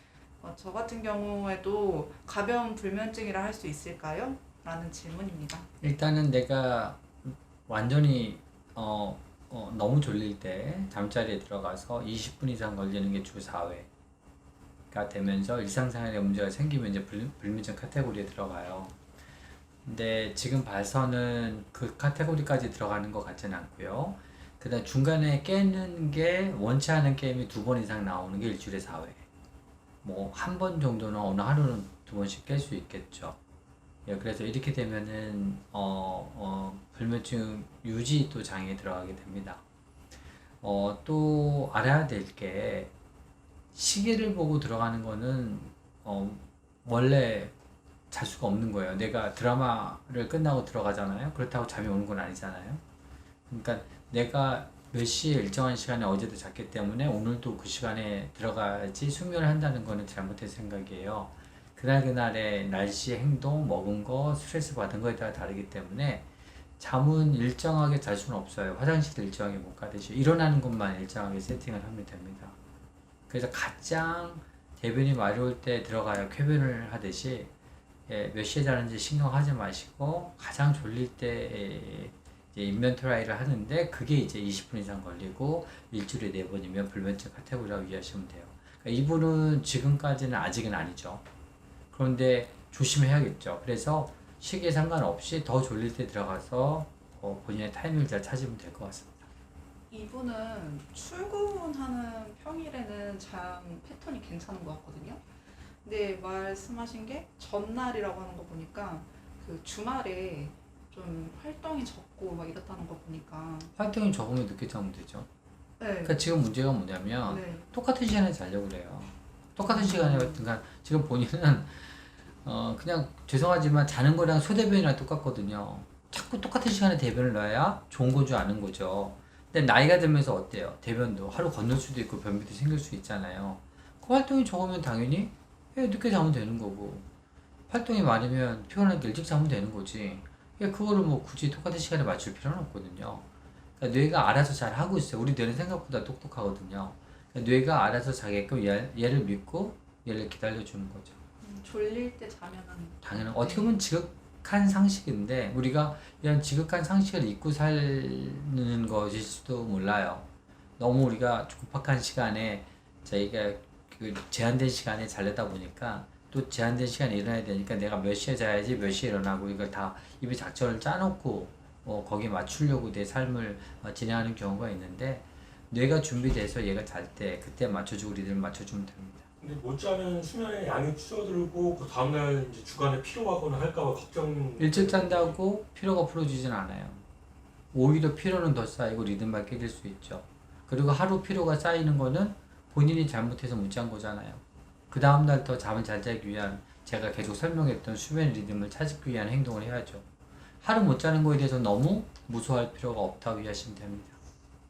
어, 저 같은 경우에도 가벼운 불면증이라 할 수 있을까요? 라는 질문입니다. 일단은 내가 완전히 어, 어, 너무 졸릴 때 잠자리에 들어가서 20분 이상 걸리는 게 주 4회가 되면서 일상생활에 문제가 생기면 이제 불, 불면증 카테고리에 들어가요. 근데 지금 봐서는 그 카테고리까지 들어가는 것 같지는 않고요. 그다음 중간에 깨는 게 원치 않은 게임이 두 번 이상 나오는 게 일주일에 4회. 뭐 한 번 정도는 어느 하루는 두 번씩 깰 수 있겠죠. 예, 그래서 이렇게 되면은 어, 어, 불면증 유지 또 장애에 들어가게 됩니다. 어, 또 알아야 될 게 시계를 보고 들어가는 거는 어, 원래 잘 수가 없는 거예요. 내가 드라마를 끝나고 들어가잖아요. 그렇다고 잠이 오는 건 아니잖아요. 그러니까 내가 몇 시에 일정한 시간에 어제도 잤기 때문에 오늘도 그 시간에 들어가야지 숙면을 한다는 거는 잘못된 생각이에요. 그날 그날의 날씨, 행동, 먹은 거, 스트레스 받은 거에 따라 다르기 때문에 잠은 일정하게 잘 수는 없어요. 화장실 일정하게 못 가듯이 일어나는 것만 일정하게 세팅을 하면 됩니다. 그래서 가장 대변이 마려울 때 들어가야 쾌변을 하듯이 예, 몇 시에 자는지 신경하지 마시고 가장 졸릴 때 이제 인벤토라이를 하는데 그게 이제 20분 이상 걸리고 일주일에 네 번이면 불면증 카테고리라고 이해하시면 돼요. 그러니까 이분은 지금까지는 아직은 아니죠. 그런데 조심해야겠죠. 그래서 시기에 상관없이 더 졸릴 때 들어가서 어, 본인의 타이밍을 잘 찾으면 될 것 같습니다. 이분은 출근하는 평일에는 잠 패턴이 괜찮은 것 같거든요. 근데 말씀하신 게 전날이라고 하는 거 보니까 그 주말에 좀 활동이 적고 막 이렇다는 거 보니까 활동이 적으면 늦게 자면 되죠. 네. 그러니까 지금 문제가 뭐냐면 네. 똑같은 시간에 자려고 그래요. 똑같은 시간에 그러니까 지금 본인은 어 그냥 죄송하지만 자는 거랑 소대변이랑 똑같거든요. 자꾸 똑같은 시간에 대변을 넣어야 좋은 건 줄 아는 거죠. 근데 나이가 들면서 어때요? 대변도 하루 건널 수도 있고 변비도 생길 수 있잖아요. 그 활동이 적으면 당연히 예, 늦게 자면 되는 거고 활동이 많으면 피곤하니까 일찍 자면 되는 거지. 예, 그거를 뭐 굳이 똑같은 시간에 맞출 필요는 없거든요. 그러니까 뇌가 알아서 잘 하고 있어요. 우리 뇌는 생각보다 똑똑하거든요. 그러니까 뇌가 알아서 자게끔 얘, 얘를 믿고 얘를 기다려주는 거죠. 음, 졸릴 때 자면은 당연한 어떻게 보면 지극한 상식인데 우리가 이런 지극한 상식을 잊고 사는 것일 수도 몰라요. 너무 우리가 급박한 시간에 저희가 그 제한된 시간에 자려다 보니까 또 제한된 시간에 일어나야 되니까 내가 몇 시에 자야지 몇 시에 일어나고 이걸 다 입에 작전을 짜놓고 어, 거기에 맞추려고 내 삶을 어, 진행하는 경우가 있는데 뇌가 준비돼서 얘가 잘 때 그때 맞춰주고 우리들 맞춰주면 됩니다. 근데 못 자면 수면의 양이 줄어들고 그 다음날 이제 주간에 피로하거나 할까봐 걱정. 일찍 잔다고 피로가 풀어지진 않아요. 오히려 피로는 더 쌓이고 리듬만 깨질 수 있죠. 그리고 하루 피로가 쌓이는 거는 본인이 잘못해서 못 잔 거잖아요. 그 다음날 더 잠을 잘 자기 위한 제가 계속 설명했던 수면 리듬을 찾기 위한 행동을 해야죠. 하루 못 자는 거에 대해서 너무 무서워할 필요가 없다고 이해하시면 됩니다.